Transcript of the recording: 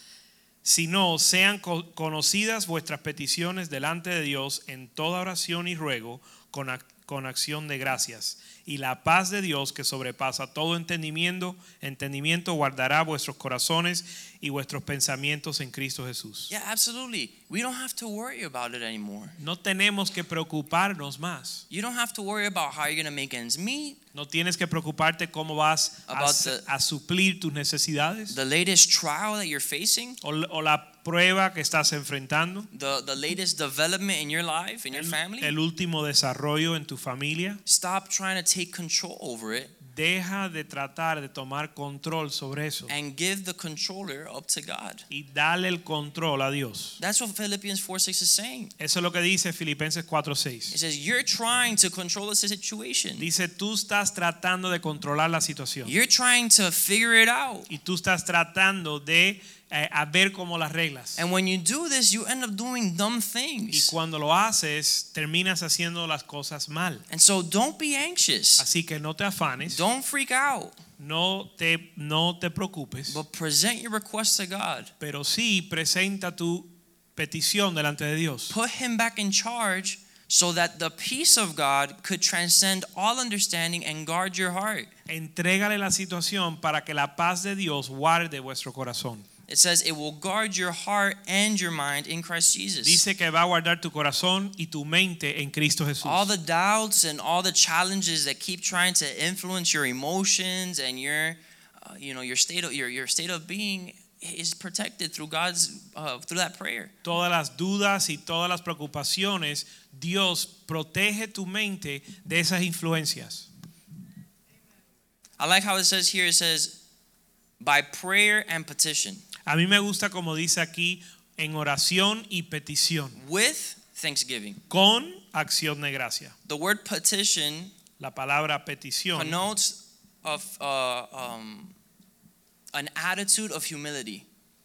sino sean co- conocidas vuestras peticiones delante de Dios en toda oración y ruego con ac- con acción de gracias. Y la paz de Dios que sobrepasa todo entendimiento, entendimiento guardará vuestros corazones y vuestros pensamientos en Cristo Jesús. Yeah, absolutely. We don't have to worry about it anymore. No tenemos que preocuparnos más. You don't have to worry about how you're going to make ends meet, No tienes que preocuparte cómo vas a, About s- the- a suplir tus necesidades the latest trial that you're facing, o, l- o la prueba que estás enfrentando, the, the latest development in your life, in your el, family. el último desarrollo en tu familia. Stop trying to take control over it Deja de tratar de tomar control sobre eso and give the controller up to God. y dale el control a Dios. That's what Philippians 4 6 is saying. Eso es lo que dice Filipenses It 4:6. says, You're trying to control this situation, Dice, tú estás tratando de controlar la situación you're trying to figure it out. y tú estás tratando de eh, a ver cómo las reglas. And when you do this, you end up doing dumb Y things. cuando lo haces, terminas haciendo las cosas mal. And so don't be anxious. Así que no te afanes. Don't freak out, No te, no te preocupes, but present your request to God. pero sí presenta tu petición delante de Dios. Put Him back in charge so that the peace of God could transcend all understanding and guard your heart. Entrégale la situación para que la paz de Dios guarde vuestro corazón. It says, It will guard your heart and your mind in Christ Jesus. Dice que va a guardar tu corazón y tu mente en Cristo Jesús. All the doubts and all the challenges that keep trying to influence your emotions and your, uh, you know, your state of your, your state of being is protected through God's uh, through that prayer. Todas las dudas y todas las preocupaciones, Dios protege tu mente de esas influencias. I like how it says here it says by prayer and petition A mí me gusta como dice aquí, en oración y petición, with thanksgiving. con acción de gracia. The word petition La palabra Ah, petición connotes of uh, um, an attitude of humility.